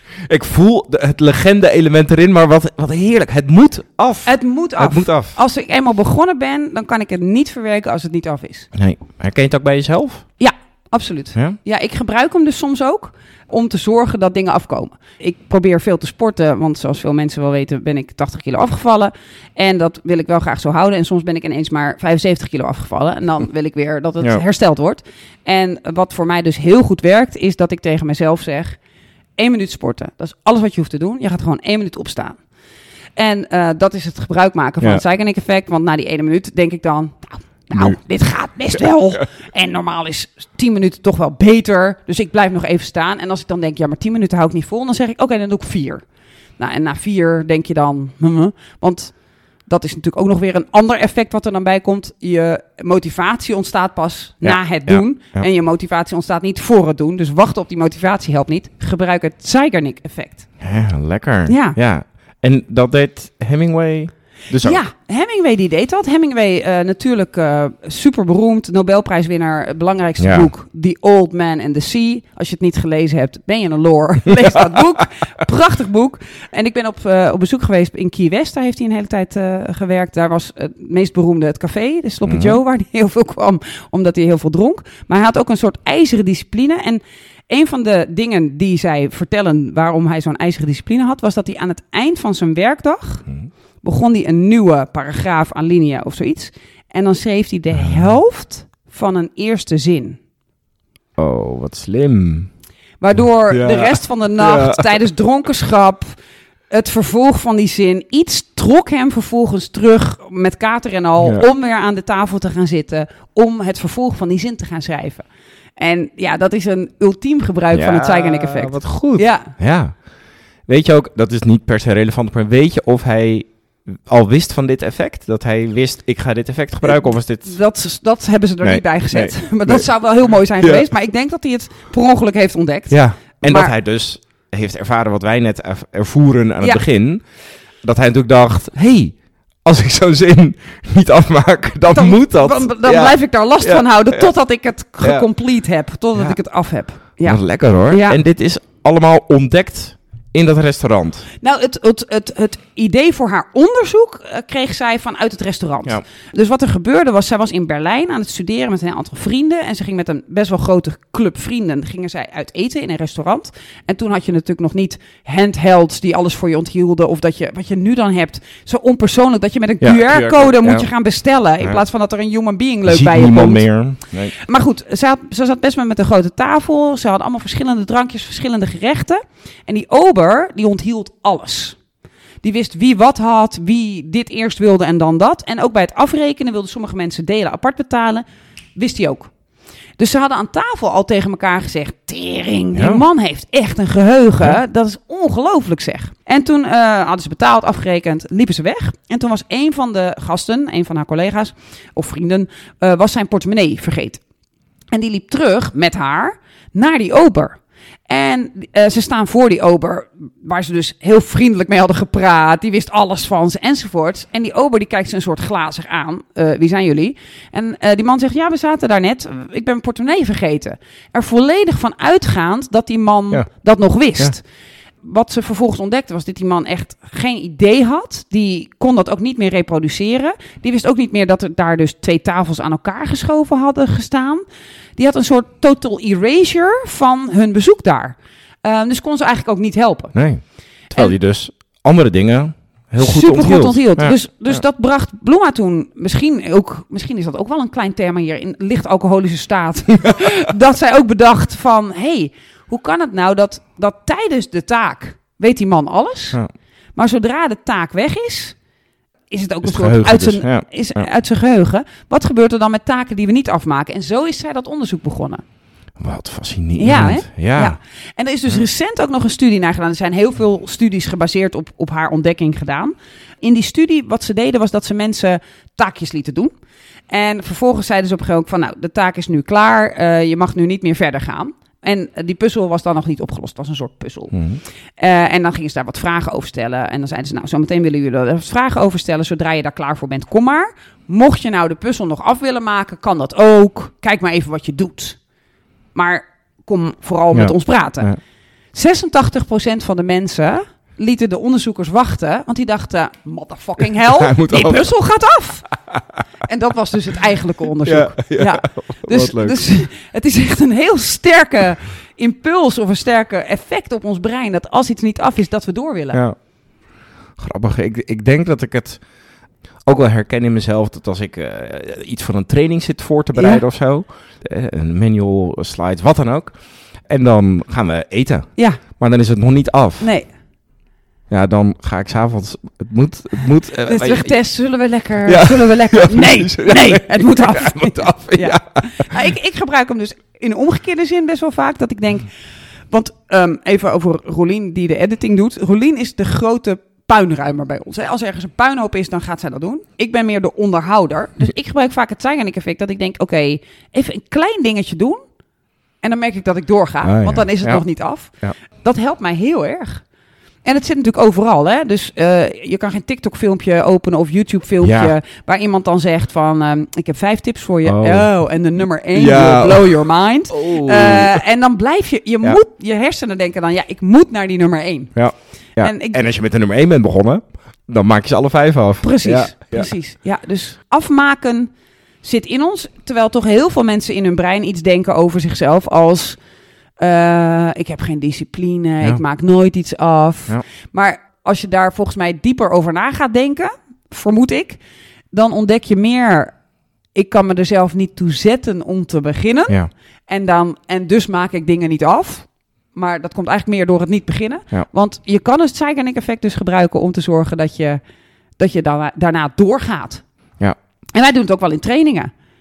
Ik voel de- het legende-element erin, maar wat, wat heerlijk. Het moet af. Het moet af. Het moet af. Als ik eenmaal begonnen ben, dan kan ik het niet verwerken als het niet af is. Nee. Herken je het ook bij jezelf? Ja, absoluut. Ja? Ja, ik gebruik hem dus soms ook om te zorgen dat dingen afkomen. Ik probeer veel te sporten, want zoals veel mensen wel weten ben ik 80 kilo afgevallen. En dat wil ik wel graag zo houden. En soms ben ik ineens maar 75 kilo afgevallen. En dan wil ik weer dat het Ja. hersteld wordt. En wat voor mij dus heel goed werkt, is dat ik tegen mezelf zeg... één minuut sporten. Dat is alles wat je hoeft te doen. Je gaat gewoon één minuut opstaan. En eh, dat is het gebruik maken van Ja. het Zeigarnik effect. Want na die ene minuut denk ik dan... Nou, nou, Nu. dit gaat best wel. En normaal is 10 minuten toch wel beter. Dus ik blijf nog even staan. En als ik dan denk, ja, maar 10 minuten hou ik niet vol, dan zeg ik, oké, dan doe ik 4. Nou, en na 4 denk je dan, hmm, want dat is natuurlijk ook nog weer een ander effect wat er dan bij komt. Je motivatie ontstaat pas Ja, na het doen. ja. En je motivatie ontstaat niet voor het doen. Dus wachten op die motivatie helpt niet. Gebruik het Zeigarnik-effect. Ja, lekker. Ja. ja. En dat deed Hemingway dus. Ja, Hemingway die deed dat. Hemingway eh, natuurlijk eh, super beroemd, Nobelprijswinnaar, het belangrijkste Ja. boek, The Old Man and the Sea. Als je het niet gelezen hebt, ben je een lore. Lees dat boek. Prachtig boek. En ik ben op, eh, op bezoek geweest in Key West. Daar heeft hij een hele tijd gewerkt. Daar was het meest beroemde het café, de Sloppy Mhm. Joe, waar hij heel veel kwam, omdat hij heel veel dronk. Maar hij had ook een soort ijzeren discipline. En een van de dingen die zij vertellen waarom hij zo'n ijzeren discipline had, was dat hij aan het eind van zijn werkdag Mhm. Begon hij een nieuwe paragraaf aan linea of zoiets. En dan schreef hij de helft van een eerste zin. Oh, wat slim. Waardoor Ja. de rest van de nacht, Ja. tijdens dronkenschap, het vervolg van die zin, iets trok hem vervolgens terug met kater en al, Ja. om weer aan de tafel te gaan zitten, om het vervolg van die zin te gaan schrijven. En ja, dat is een ultiem gebruik van het Zeigarnik-effect. Wat goed. Ja, Ja. Weet je ook, dat is niet per se relevant, maar weet je of hij al wist van dit effect? Dat hij wist, ik ga dit effect gebruiken? Of was dit... dat, dat hebben ze er Nee, niet bij gezet. nee, maar nee. dat zou wel heel mooi zijn Ja. geweest. Maar ik denk dat hij het per ongeluk heeft ontdekt. Ja. En Maar- dat hij dus heeft ervaren wat wij net erv- ervoeren aan het Ja. begin. Dat hij natuurlijk dacht, hey, als ik zo'n zin niet afmaak, dan, Dan- moet dat. Dan, dan Ja. blijf ik daar last Ja. van houden totdat ik het gecomplete heb. Totdat ik het af heb. Wat Ja. lekker hoor. Ja. En dit is allemaal ontdekt in dat restaurant. Nou, het, het, het, het idee voor haar onderzoek eh, kreeg zij vanuit het restaurant. Ja. Dus wat er gebeurde was, zij was in Berlijn aan het studeren met een aantal vrienden. En ze ging met een best wel grote club vrienden, gingen zij uit eten in een restaurant. En toen had je natuurlijk nog niet handhelds die alles voor je onthielden. Of dat je, wat je nu dan hebt, zo onpersoonlijk, dat je met een Ja, QR-code QR, moet ja. je gaan bestellen. In plaats van dat er een human being leuk ziet bij je niemand komt. meer. Nee. Maar goed, ze, had, ze zat best wel met een grote tafel. Ze hadden allemaal verschillende drankjes, verschillende gerechten. En die ober, die onthield alles. Die wist wie wat had, wie dit eerst wilde en dan dat. En ook bij het afrekenen wilden sommige mensen delen apart betalen. Wist hij ook. Dus ze hadden aan tafel al tegen elkaar gezegd: Tering, die Ja. man heeft echt een geheugen. Ja. Dat is ongelooflijk zeg. En toen eh, hadden ze betaald, afgerekend, liepen ze weg. En toen was een van de gasten, een van haar collega's of vrienden, eh, was zijn portemonnee vergeten. En die liep terug met haar naar die ober. En eh, ze staan voor die ober, waar ze dus heel vriendelijk mee hadden gepraat. Die wist alles van ze enzovoort. En die ober die kijkt ze een soort glazig aan. Eh, wie zijn jullie? En eh, die man zegt, ja, we zaten daar net. Ik ben mijn portemonnee vergeten. Er volledig van uitgaand dat die man Ja. dat nog wist. Wat ze vervolgens ontdekte was dat die man echt geen idee had. Die kon dat ook niet meer reproduceren. Die wist ook niet meer dat er daar dus twee tafels aan elkaar geschoven hadden gestaan. Die had een soort total erasure van hun bezoek daar. Ehm, dus kon ze eigenlijk ook niet helpen. nee. Terwijl hij dus andere dingen heel goed Super onthield. goed onthield. Ja. Dus, dus Ja. dat bracht Bloema toen misschien ook, misschien is dat ook wel een klein thema hier in licht alcoholische staat. dat zij ook bedacht van, hey, hoe kan het nou dat, dat tijdens de taak weet die man alles, Ja. maar zodra de taak weg is, is het ook Is een soort uit dus, zijn, ja. is Ja. uit zijn geheugen. Wat gebeurt er dan met taken die we niet afmaken? En zo is zij dat onderzoek begonnen. Wat fascinerend. Ja, hè? Ja. Ja. En er is dus recent ook nog een studie naar gedaan. Er zijn heel veel studies gebaseerd op, op haar ontdekking gedaan. In die studie, wat ze deden, was dat ze mensen taakjes lieten doen. En vervolgens zeiden ze op een gegeven moment van, nou, de taak is nu klaar. eh, je mag nu niet meer verder gaan. En eh, die puzzel was dan nog niet opgelost. Het was een soort puzzel. Mhm. Eh, en dan gingen ze daar wat vragen over stellen. En dan zeiden ze, nou, zometeen willen jullie er wat vragen over stellen. Zodra je daar klaar voor bent, kom maar. Mocht je nou de puzzel nog af willen maken, kan dat ook. Kijk maar even wat je doet. Maar kom vooral met ons praten. Ja. 86% van de mensen lieten de onderzoekers wachten. Want die dachten, motherfucking hell, die af. puzzel gaat af. en dat was dus het eigenlijke onderzoek. Ja, Ja, Dus, dus het is echt een heel sterke impuls of een sterke effect op ons brein. Dat als iets niet af is, dat we door willen. Ja. Grappig. Ik, ik denk dat ik het ook wel herken in mezelf. Dat als ik eh, iets voor een training zit voor te bereiden Ja. of zo. eh, een manual, slides, wat dan ook. En dan gaan we eten. Ja, Maar dan is het nog niet af. nee. Ja, dan ga ik s'avonds... Het moet... Het moet eh, je- getest, zullen we lekker, Ja. zullen we lekker... Ja, Nee, nee, het moet af. Het moet af, Ja. Nou, ik, ik gebruik hem dus in de omgekeerde zin best wel vaak, dat ik denk... Want ehm, even over Rolien, die de editing doet. Rolien is de grote puinruimer bij ons. Als er ergens een puinhoop is, dan gaat zij dat doen. Ik ben meer de onderhouder. Dus ik gebruik vaak het Zeigernik effect, dat ik denk... Oké, even een klein dingetje doen... En dan merk ik dat ik doorga, Ah, ja. want dan is het Ja. nog niet af. Ja. Dat helpt mij heel erg. En het zit natuurlijk overal, hè? Dus eh, je kan geen TikTok-filmpje openen of YouTube-filmpje Ja. waar iemand dan zegt van, ehm, ik heb vijf tips voor je. Oh. Oh, en de nummer één Ja. will blow your mind. Oh. Eh, en dan blijf je, je Ja. moet, je hersenen denken dan, ja, ik moet naar die nummer één. ja. Ja. en ik- En als je met de nummer 1 bent begonnen, dan maak je ze alle vijf af. Precies, precies. Ja, dus afmaken zit in ons, terwijl toch heel veel mensen in hun brein iets denken over zichzelf als eh, ik heb geen discipline, Ja. ik maak nooit iets af. Ja. Maar als je daar volgens mij dieper over na gaat denken, vermoed ik, dan ontdek je meer. Ik kan me er zelf niet toe zetten om te beginnen. Ja. En, dan, en dus maak ik dingen niet af. Maar dat komt eigenlijk meer door het niet beginnen. Want je kan het Zeigernik effect dus gebruiken om te zorgen dat je, dat je daarna, daarna doorgaat. Ja. En wij doen het ook wel in trainingen.